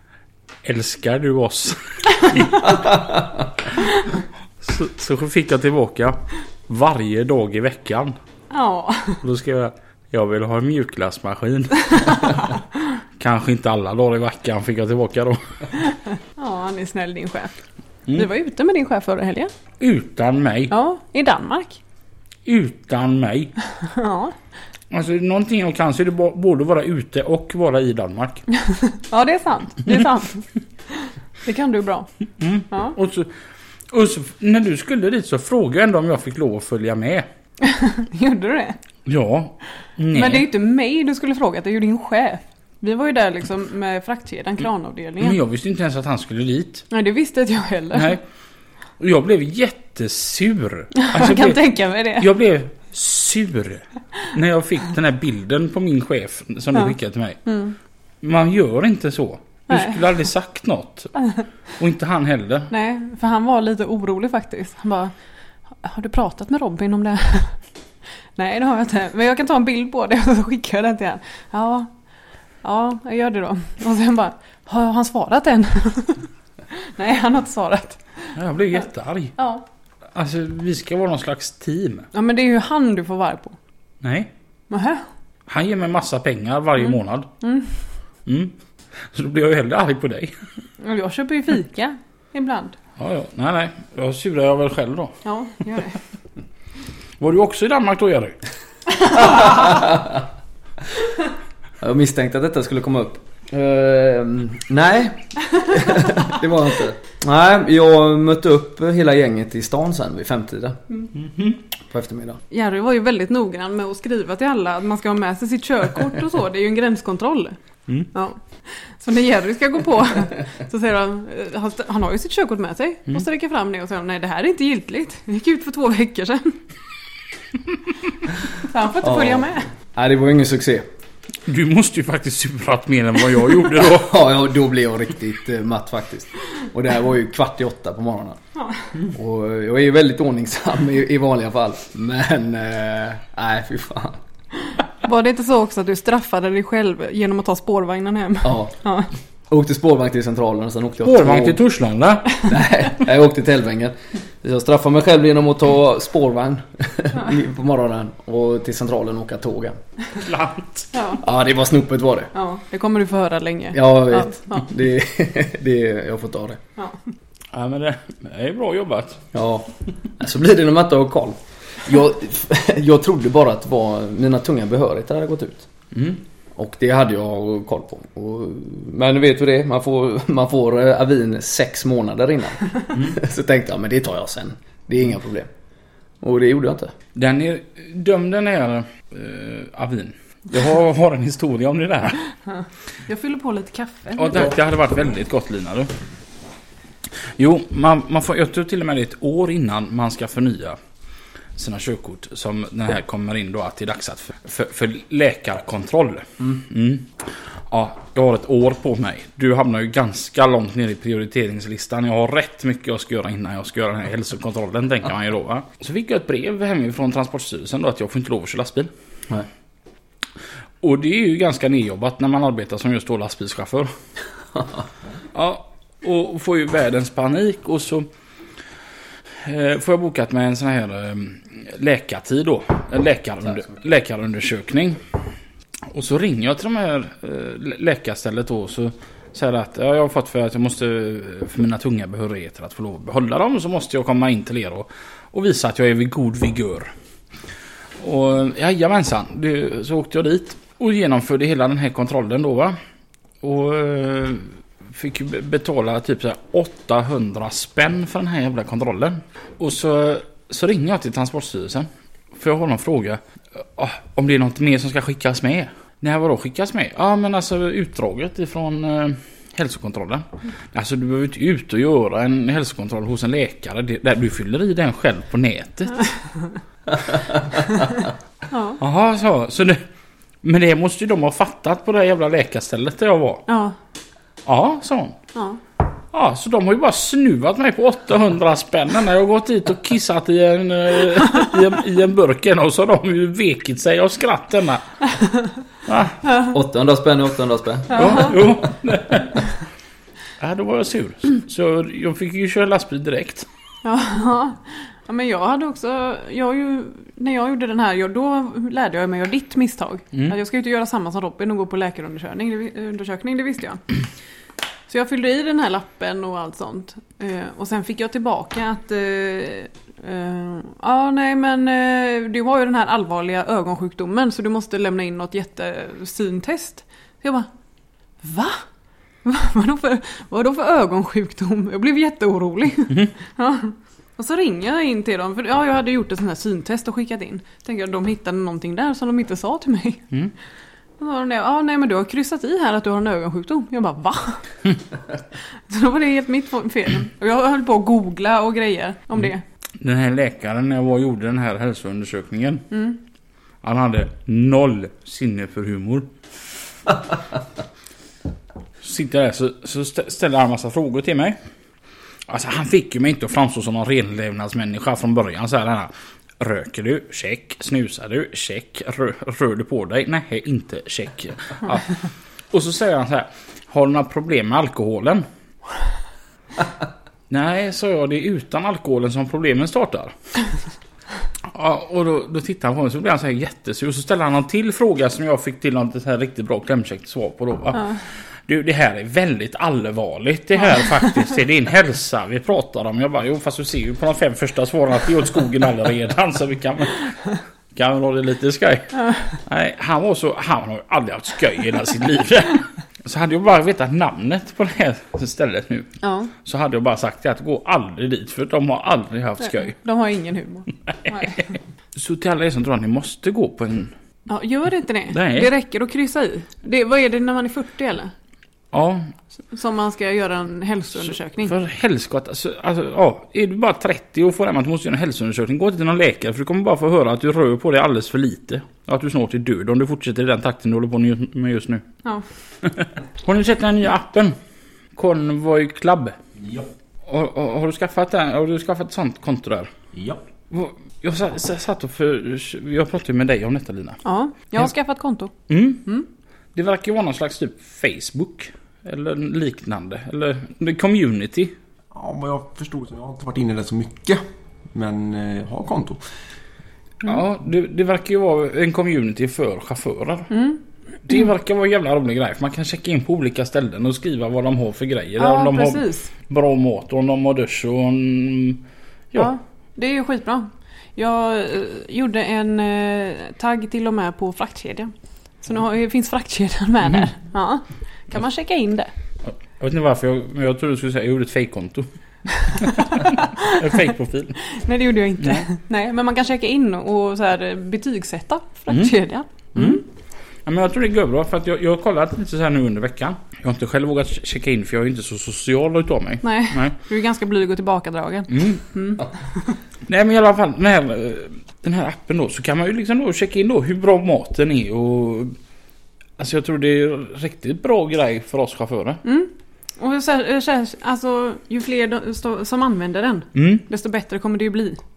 Älskar du oss? så, så fick jag tillbaka varje dag i veckan. Ja. Och då skrev jag jag vill ha en mjukglassmaskin. Kanske inte alla dagar i veckan fick jag tillbaka då. Ja, han är snäll din chef. Mm. Vi var ute med din chef förra helgen. Utan mig. Ja, i Danmark. Utan mig. Ja, Alltså någonting jag kan så är det bo- både vara ute och vara i Danmark. ja det är sant. Det är sant. Det kan du bra. Mm. Ja. Och så, och så när du skulle dit så frågade jag ändå om jag fick lov att följa med. Gjorde du det? Ja. Nej. Men det är ju inte mig du skulle fråga, det är ju din chef. Vi var ju där liksom med Mm. fraktkedjan, kranavdelningen. Men jag visste inte ens att han skulle dit. Nej, det visste inte jag heller. Nej. Och jag blev jättesur. Alltså, jag kan blev, tänka mig det. jag blev sur när jag fick den här bilden på min chef som Ja. Mm. du skickade till mig. Man gör inte så. Du Nej. skulle aldrig sagt något. Och inte han heller. Nej, för han var lite orolig faktiskt. Han bara, har du pratat med Robin om det här? Nej, det har jag inte. Men jag kan ta en bild på det och så skickar jag den till honom. Ja, ja, jag gör det då. Och sen bara, har han svarat än? Nej, han har inte svarat. Jag blev jättearg. Ja. Alltså vi ska vara någon slags team. ja, men det är ju han du får varg på. Nej. Nähä? Han ger mig massa pengar varje månad. Mm. Så då blir jag ju hellre arg på dig. Och Jag köper ju fika ibland. Ja, ja. Nej, nej. Då surar jag väl själv då. Ja, gör det. Var du också i Danmark då Jerry? Jag misstänkte att detta skulle komma upp. Ehm, nej, det var jag inte. Nej, jag mötte upp hela gänget i stan sen vid femtiden. På eftermiddagen. Jerry var ju väldigt noggrann med att skriva till alla att man ska ha med sig sitt körkort och så. Det är ju en gränskontroll. Mm. Ja. Så när Jerry ska gå på så säger han, eh, han, st- han har ju sitt körkort med sig Mm. och sträcker fram det och säger nej det här är inte giltigt. Det gick ut för två veckor sedan. Så han får inte Ja. följa med. Nej, Äh, det var ju ingen succé. Du måste ju faktiskt surat mer än vad jag gjorde då. Ja, ja, då blev jag riktigt eh, matt faktiskt. Och det här var ju kvart i åtta på morgonen. Ja. Och eh, jag är ju väldigt ordningsam i, i vanliga fall. Men, eh, nej fy fan. Var det inte så också att du straffade dig själv genom att ta spårvagnen hem? Ja, Ja. jag åkte spårvagn till centralen och sen åkte jag Spårvagn tåg. till Torslanda. Nej, jag åkte till Älvängen. Så Jag straffade mig själv genom att ta spårvagn i- på morgonen och till centralen och åka tågen. Lant. Ja. Ja, det var snopet var det. ja, det kommer du få höra länge. Ja, jag vet. Ja, Det, det, jag får ta det. ja. Ja men det, det är bra jobbat. Ja, så blir det när man inte har koll. Jag, jag trodde bara att det var mina tunga behörigheter hade gått ut. Mm. Och det hade jag koll på. Och, men vet du det? Man får, man får eh, avin sex månader innan. Så tänkte jag, men det tar jag sen. Det är inga problem. Och det gjorde jag inte. Den är dömd den här eh, avin. Jag har, har en historia om det där. Jag fyller på lite kaffe. Ja, det, det hade varit väldigt gott Lina du. Jo, man, man får, jag tror till och med det är ett år innan man ska förnya sina körkort som den här kommer in då att det är dags att för, för, för läkarkontroll. Mm. Ja, jag har ett år på mig. Du hamnar ju ganska långt ner i prioriteringslistan. Jag har rätt mycket jag ska göra innan jag ska göra den här hälsokontrollen tänker man ju då. Va? Så fick jag ett brev hemifrån Transportstyrelsen då att jag får inte lov att köra lastbil. Nej. Och det är ju ganska nedjobbat när man arbetar som just då lastbilschaufför. ja, och får ju världens panik och så eh, får jag bokat med en sån här eh, läkartid då. En läkarunder, läkarundersökning. Och så ringer jag till de här eh, lä- läkarstället då och så säger jag att ja, jag har fått för att jag måste eh, för mina tunga behörigheter att få lov att behålla dem så måste jag komma in till er och, och visa att jag är vid god vigör. Och jajamensan, det, så åkte jag dit och genomförde hela den här kontrollen då va. Och eh, fick ju be- betala typ så här 800 spänn för den här jävla kontrollen. Och så, så ringer jag till Transportstyrelsen. För jag har någon fråga. ah, Om det är något mer som ska skickas med? Nej vadå skickas med? Ja men alltså utdraget ifrån eh, hälsokontrollen. Alltså du behöver inte ut och göra en hälsokontroll hos en läkare. Det, där du fyller i den själv på nätet. Ja. Jaha, så. så det, men det måste ju de ha fattat på det här jävla läkarstället där jag var. Ja. Ja, sa hon. Ja. Ja, så de har ju bara snuvat mig på 800 spänn när jag har gått dit och kissat i en, eh, i en, i en burken och så har de ju vekit sig av skratt hemma. Va? 800 spänn är 800 spänn. Ja, jo. Ja, då var jag sur. Så jag fick ju köra lastbil direkt. Ja, Ja, men jag hade också, jag ju, när jag gjorde den här, jag, då lärde jag mig av ditt misstag. Mm. Att jag ska ju inte göra samma som Robin och gå på läkarundersökning, det, vi- undersökning, det visste jag. Så jag fyllde i den här lappen och allt sånt. Eh, och sen fick jag tillbaka att... Eh, eh, ja, nej men eh, du har ju den här allvarliga ögonsjukdomen så du måste lämna in något jättesyntest. Så jag bara, va? Vadå för, vadå för ögonsjukdom? Jag blev jätteorolig. ja. Och så ringer jag in till dem, för ja, jag hade gjort ett sånt här syntest och skickat in. Tänkte jag, de hittade någonting där som de inte sa till mig. Mm. Då var de där, ja nej men du har kryssat i här att du har en ögonsjukdom. Jag bara va? så då var det helt mitt fel. Och jag höll på att googla och grejer om Mm. det. Den här läkaren när jag var och gjorde den här hälsoundersökningen. Han hade noll sinne för humor. Sitter där så, så stä- ställer han massa frågor till mig. Alltså han fick ju mig inte att framstå som någon renlevnadsmänniska från början. Så här, den här, Röker du? Check. Snusar du? Check. Rör, rör du på dig? Nej, inte check. Ja. Och så säger han så här. Har du några problem med alkoholen? Nej, sa jag. Det är utan alkoholen som problemen startar. Ja, och då, då tittar han på mig så blir han så här jättesur. Så ställer han en till fråga som jag fick till något så här riktigt bra klämkäckt svar på då. Va? Du, det här är väldigt allvarligt det här faktiskt. Det är din hälsa vi pratar om. Jag bara, jo fast du ser ju på de fem första svaren att det är åt skogen allaredan. Så vi kan väl... Kan väl ha det lite skoj. Nej, han var så... Han har ju aldrig haft skoj i hela sitt liv. Så hade jag bara vetat namnet på det här stället nu. Ja. Så hade jag bara sagt det att gå aldrig dit för de har aldrig haft skoj. De har ingen humor. Nej. Så till alla er som tror att ni måste gå på en... Ja, gör inte det. Nej. Det räcker att kryssa i. Det, vad är det när man är 40 eller? Ja, Som man ska göra en hälsoundersökning. för helskotta. Alltså, alltså, ja, är du bara 30 och får hem att du måste göra en hälsoundersökning, gå inte till någon läkare för du kommer bara få höra att du rör på dig alldeles för lite. Och att du snart är död om du fortsätter i den takten du håller på nu- med just nu. Ja. Har ni sett den nya appen? Convoy Club. Ja. Har, har, har du skaffat den? Har du skaffat ett sånt konto där? Ja. Vad- Jag sa- sa- satt och för... Jag pratade ju med dig om detta Lina. ja, jag har skaffat konto. Mm. Det verkar ju vara någon slags typ Facebook. Eller liknande. Eller det är community. Ja, vad jag förstod så jag har inte varit inne där så mycket. Men eh, jag har konto. Mm. Ja, det, det verkar ju vara en community för chaufförer. Mm. Det verkar vara en jävla rolig grej. För man kan checka in på olika ställen och skriva vad de har för grejer. om Ja, de har precis. bra mat, om de har dusch och om... Ja. Ja, det är ju skitbra. Jag eh, gjorde en eh, tagg till och med på fraktkedjan. Så nu har, finns fraktkedjan Mm. med där. Ja. Kan man checka in det? Jag vet inte varför jag, men jag trodde du skulle säga jag gjorde ett fejkkonto. en fejkprofil. Nej det gjorde jag inte. Nej, men man kan checka in och så här, eh, betygsätta fraktkedjan. Mm. Ja, men jag tror det går bra för att jag, jag har kollat lite så här nu under veckan. Jag har inte själv vågat checka in för jag är ju inte så social utav mig. Nej, Nej. du är ganska blyg och tillbakadragen. Mm. Nej men i alla fall den här, eh, den här appen då så kan man ju liksom då checka in då hur bra maten är och Alltså jag tror det är en riktigt bra grej för oss chaufförer. Mm. Och så här, eh, så här, alltså, ju fler de, stå, som använder den, Mm. desto bättre kommer det ju bli.